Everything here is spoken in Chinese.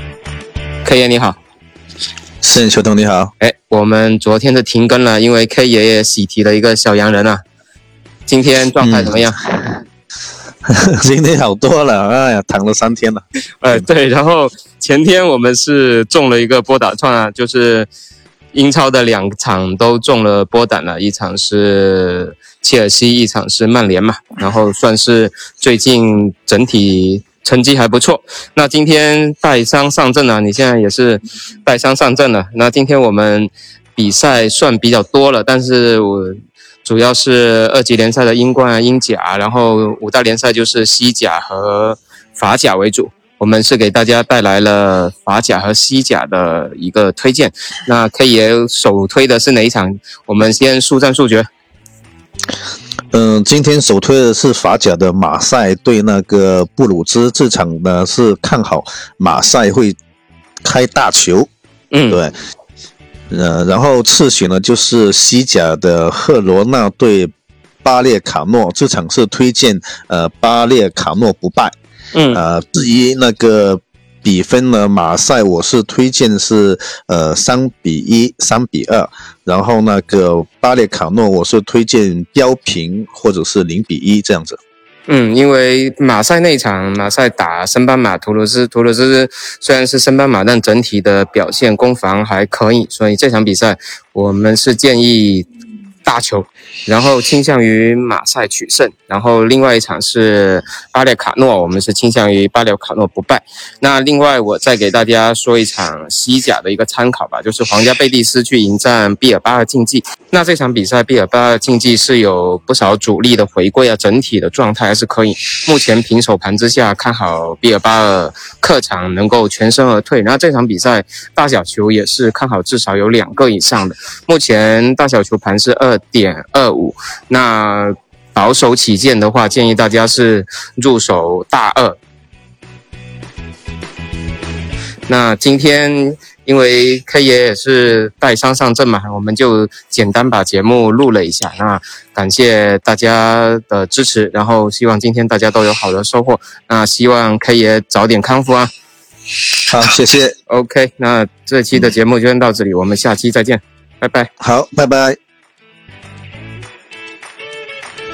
K 爷你好，四眼球童你好，哎，我们昨天的停更了，因为 K 爷爷喜提了一个小洋人啊，今天状态怎么样？今天好多了，哎呀，躺了三天了。哎，对，然后前天我们是中了一个波打串啊，就是英超的两场都中了波胆了，一场是切尔西，一场是曼联嘛，然后算是最近整体成绩还不错。那今天带伤上阵了，你现在也是带伤上阵了。那今天我们比赛算比较多了，但是我。主要是二级联赛的英冠、英甲，然后五大联赛就是西甲和法甲为主。我们是给大家带来了法甲和西甲的一个推荐。那 K 爷首推的是哪一场？我们先速战速决。嗯，今天首推的是法甲的马赛对那个布鲁兹，这场呢是看好马赛会开大球。嗯，对。呃，然后次选呢就是西甲的赫罗纳对巴列卡诺，这场是推荐呃巴列卡诺不败。嗯，呃，至于那个比分呢，马赛我是推荐是呃三比一、三比二，然后那个巴列卡诺我是推荐标平或者是零比一这样子。嗯，因为马赛那场马赛打升班马图鲁斯，图鲁斯虽然是升班马，但整体的表现攻防还可以，所以这场比赛我们是建议。大球，然后倾向于马赛取胜，然后另外一场是巴列卡诺，我们是倾向于巴列卡诺不败。那另外我再给大家说一场西甲的一个参考吧，就是皇家贝蒂斯去迎战毕尔巴鄂竞技。那这场比赛毕尔巴鄂竞技是有不少主力的回归啊，整体的状态还是可以。目前平手盘之下，看好毕尔巴鄂客场能够全身而退。然后这场比赛大小球也是看好至少有两个以上的。目前大小球盘是二。二点二五，那保守起见的话，建议大家是入手大二。那今天因为 K 爷也是带伤上阵嘛，我们就简单把节目录了一下。那感谢大家的支持，然后希望今天大家都有好的收获。那希望 K 爷早点康复啊！好，谢谢。OK，那这期的节目就先到这里，我们下期再见，拜拜。好，拜拜。